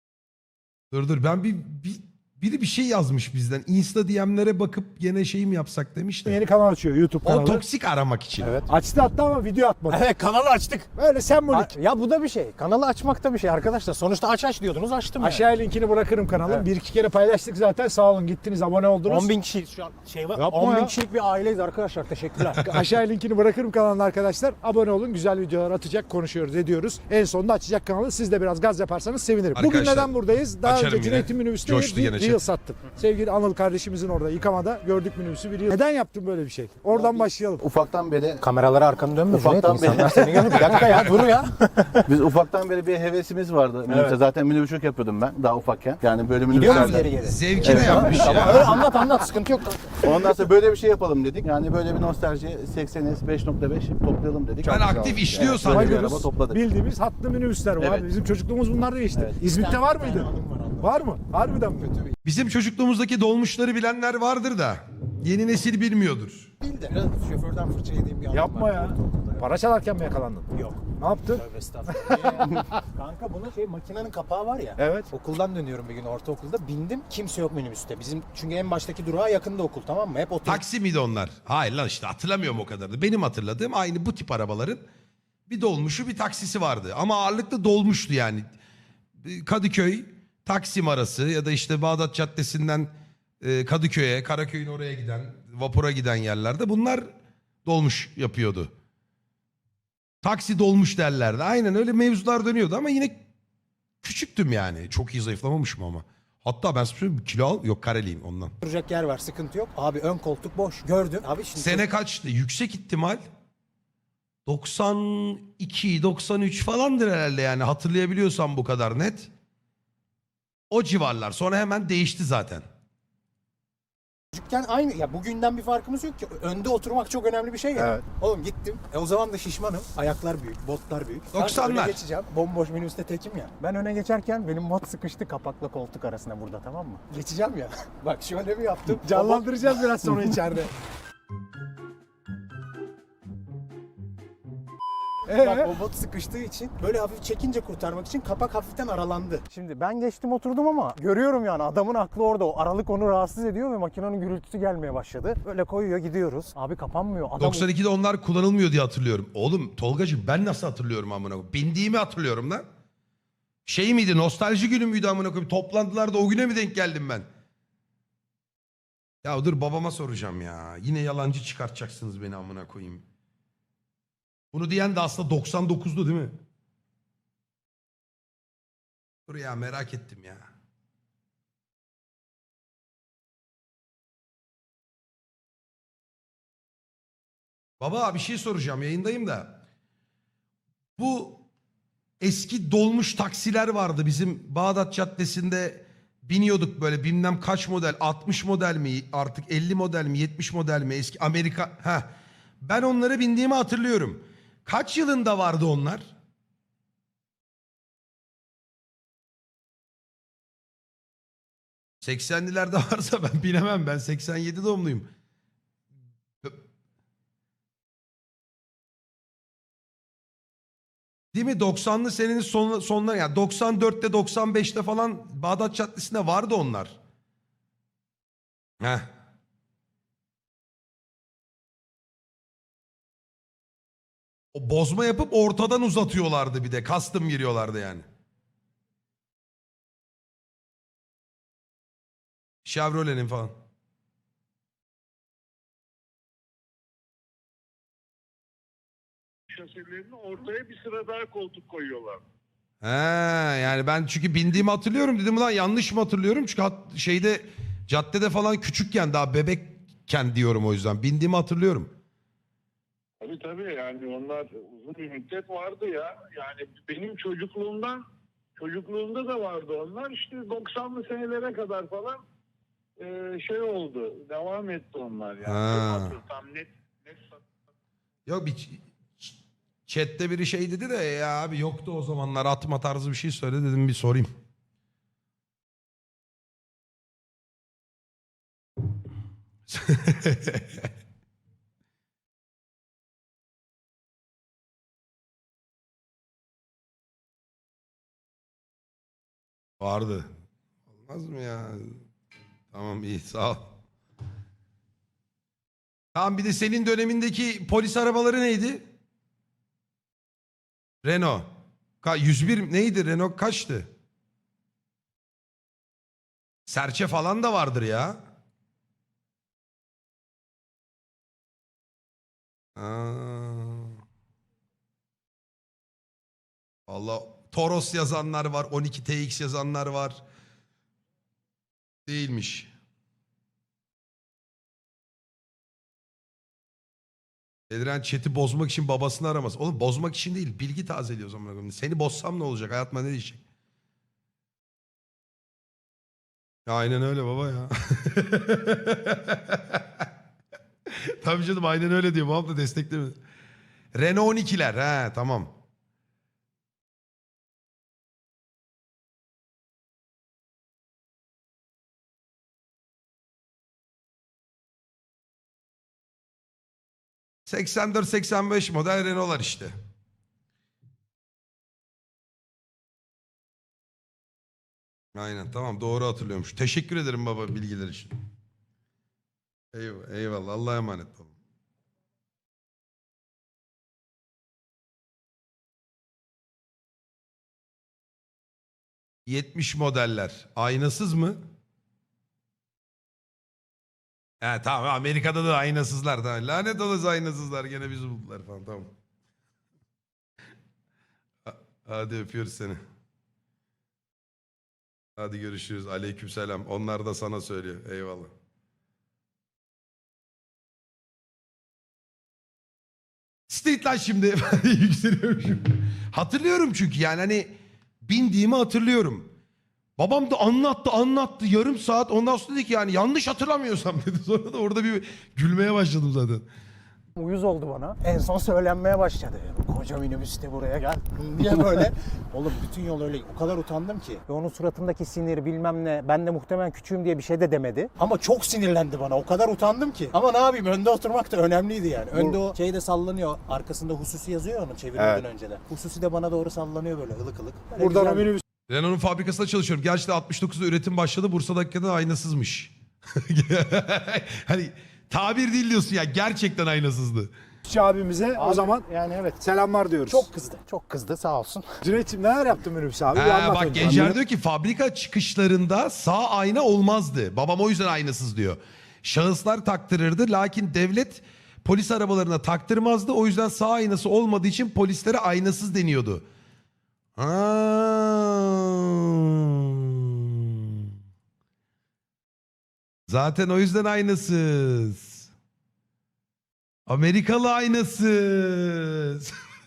Dur dur ben bir, bir biri bir şey yazmış bizden. Insta DM'lere bakıp yine şey mi yapsak demiş de. yeni kanal açıyor YouTube O kanalı. toksik aramak için. Evet. Açtı hatta ama video atmadı. Evet kanalı açtık. Böyle sembolik. Ha, Ya bu da bir şey. Kanalı açmak da bir şey arkadaşlar. Sonuçta aç aç diyordunuz açtım yani. Aşağıya linkini bırakırım kanalın. Evet. Bir iki kere paylaştık zaten. Sağ olun gittiniz abone oldunuz. 10 bin kişi şu an şey var. Yapma 10 bin ya. kişilik bir aileyiz arkadaşlar. Teşekkürler. Aşağıya linkini bırakırım kanalına arkadaşlar. Abone olun. Güzel videolar atacak, konuşuyoruz, ediyoruz. En sonunda açacak kanalı. Siz de biraz gaz yaparsanız sevinirim. Bugün Arkadaşlar, neden buradayız? Daha açarım önce yine. Cüneyt'in minibüsünde Coştu gene Reel sattık. Sevgili Anıl kardeşimizin orada yıkamada gördük minibüsü bir Reel. Neden yaptın böyle bir şey? Oradan başlayalım. ufaktan beri Kameralara arkanı dönme. Ufaktan Cüneyt, insanlar seni görüyor. Bir dakika ya dur ya. biz ufaktan beri bir hevesimiz vardı. Minibüse. Zaten minibüsçülük yapıyordum ben daha ufakken. Yani böyle minibüslerden. geri? Zevkine yapmış ya. öyle anlat anlat sıkıntı yok. Ondan sonra böyle bir şey yapalım dedik. Yani böyle bir nostalji 80'iz 5.5 toplayalım dedik. Ben Çok aktif güzel oldu. işliyor Evet, sandım. böyle bir araba topladık. Bildiğimiz hatlı minibüsler var. Evet. Bizim çocukluğumuz bunlarda geçti. İzmit'te var mıydı? Var mı? Harbiden mi? Bizim çocukluğumuzdaki dolmuşları bilenler vardır da yeni nesil bilmiyordur. Değil de biraz şoförden fırça yediğim bir anım Yapma var ya. Para çalarken mi yakalandın? Yok. Ne yaptın? Tövbe estağfurullah. Kanka bunun şey makinenin kapağı var ya. Evet. Okuldan dönüyorum bir gün ortaokulda. Bindim. Kimse yok minibüste. Bizim çünkü en baştaki durağa yakında okul tamam mı? Hep otur. Taksi miydi onlar? Hayır lan işte hatırlamıyorum o kadarını. Benim hatırladığım aynı bu tip arabaların bir dolmuşu bir taksisi vardı. Ama ağırlıklı dolmuştu yani. Kadıköy, Taksim arası ya da işte Bağdat Caddesi'nden e, Kadıköy'e, Karaköy'ün oraya giden, vapura giden yerlerde bunlar dolmuş yapıyordu. Taksi dolmuş derlerdi. Aynen öyle mevzular dönüyordu ama yine küçüktüm yani. Çok iyi zayıflamamışım ama. Hatta ben söyleyeyim, kilo al yok kareliyim ondan. Oturacak yer var sıkıntı yok. Abi ön koltuk boş. Gördün. Abi şimdi Sene kaçtı? Yüksek ihtimal 92, 93 falandır herhalde yani hatırlayabiliyorsam bu kadar net. O civarlar. Sonra hemen değişti zaten. çocukken aynı. Ya bugünden bir farkımız yok ki. Önde oturmak çok önemli bir şey ya. Evet. Oğlum gittim. E o zaman da şişmanım. Ayaklar büyük, botlar büyük. Ben 90'lar. öne geçeceğim. Bomboş minibüste tekim ya. Ben öne geçerken benim bot sıkıştı kapakla koltuk arasına burada tamam mı? Geçeceğim ya. Bak şöyle bir yaptım. Canlandıracağız biraz sonra içeride. Bak Ee? o bot sıkıştığı için böyle hafif çekince kurtarmak için kapak hafiften aralandı. Şimdi ben geçtim oturdum ama görüyorum yani adamın aklı orada. O aralık onu rahatsız ediyor ve makinenin gürültüsü gelmeye başladı. Böyle koyuyor gidiyoruz. Abi kapanmıyor. Adam 92'de onlar kullanılmıyor diye hatırlıyorum. Oğlum Tolgacığım ben nasıl hatırlıyorum amına koyayım? Bindiğimi hatırlıyorum lan. Şey miydi nostalji günü müydü amına koyayım? Toplantılarda o güne mi denk geldim ben? Ya dur babama soracağım ya. Yine yalancı çıkartacaksınız beni amına koyayım. Bunu diyen de aslında 99'du değil mi? Dur ya merak ettim ya. Baba bir şey soracağım yayındayım da. Bu eski dolmuş taksiler vardı bizim Bağdat Caddesi'nde biniyorduk böyle bilmem kaç model 60 model mi artık 50 model mi 70 model mi eski Amerika ha ben onlara bindiğimi hatırlıyorum. Kaç yılında vardı onlar? ...80'lilerde varsa ben bilemem. Ben 87 doğumluyum. Değil mi? 90'lı senenin sonuna, sonuna yani 94'te 95'te falan Bağdat Caddesi'nde vardı onlar. Heh. O bozma yapıp ortadan uzatıyorlardı bir de. Custom giriyorlardı yani. Chevrolet'in falan. şasilerini ortaya bir sıra daha koltuk koyuyorlar. He, yani ben çünkü bindiğimi hatırlıyorum dedim ulan yanlış mı hatırlıyorum çünkü hat- şeyde caddede falan küçükken daha bebekken diyorum o yüzden bindiğimi hatırlıyorum. Tabii tabii yani onlar uzun bir müddet vardı ya. Yani benim çocukluğumdan çocukluğumda da vardı onlar. İşte 90'lı senelere kadar falan e, şey oldu. Devam etti onlar yani. Ha. Tam net net Yok bir chatte biri şey dedi de ya abi yoktu o zamanlar atma tarzı bir şey söyle dedim bir sorayım. Vardı. Olmaz mı ya? Tamam iyi sağ ol. Tamam bir de senin dönemindeki polis arabaları neydi? Renault. Ka 101 neydi? Renault kaçtı? Serçe falan da vardır ya. Aa. Valla Toros yazanlar var. 12 TX yazanlar var. Değilmiş. Ediren chat'i bozmak için babasını aramaz. Oğlum bozmak için değil. Bilgi tazeliyor zaman. Seni bozsam ne olacak? Hayatıma ne diyecek? Ya aynen öyle baba ya. Tabii canım aynen öyle diyor. Babam da desteklemiyor. Renault 12'ler. He tamam. ...84-85 model Renault'lar işte. Aynen tamam doğru hatırlıyormuş. Teşekkür ederim baba bilgiler için. Eyvallah, eyvallah Allah'a emanet olun. ...70 modeller. Aynasız mı? He tamam Amerika'da da aynasızlar. Tamam. Lanet olası aynasızlar. Gene bizi buldular falan tamam. Ha- Hadi öpüyoruz seni. Hadi görüşürüz. Aleykümselam. Onlar da sana söylüyor. Eyvallah. Street lan şimdi. Yükseliyorum şimdi. Hatırlıyorum çünkü yani hani bindiğimi hatırlıyorum. Babam da anlattı anlattı yarım saat ondan sonra dedi ki yani yanlış hatırlamıyorsam dedi. Sonra da orada bir gülmeye başladım zaten. Uyuz oldu bana. En son söylenmeye başladı. Koca minibüste buraya gel diye böyle. Oğlum bütün yol öyle o kadar utandım ki. Ve onun suratındaki sinir bilmem ne. Ben de muhtemelen küçüğüm diye bir şey de demedi. Ama çok sinirlendi bana. O kadar utandım ki. Ama ne yapayım önde oturmak da önemliydi yani. Önde o şeyde sallanıyor. Arkasında hususi yazıyor onu çevirmeden önce de. Hususi de bana doğru sallanıyor böyle ılık ılık. Böyle Buradan o güzel. minibüs Renault'un fabrikasında çalışıyorum. Gerçekten 69'da üretim başladı. Bursa'da hakikaten aynasızmış. hani tabir değil diyorsun ya. Gerçekten aynasızdı. abimize o Abi, zaman yani evet. selamlar diyoruz. Çok kızdı. Çok kızdı sağ olsun. Cüneyt'ciğim neler yaptın minibüs abi? Bir Ha, anlat bak önce. Gencer diyor ki fabrika çıkışlarında sağ ayna olmazdı. Babam o yüzden aynasız diyor. Şahıslar taktırırdı lakin devlet polis arabalarına taktırmazdı. O yüzden sağ aynası olmadığı için polislere aynasız deniyordu. Ha. Zaten o yüzden aynasız. Amerikalı aynasız.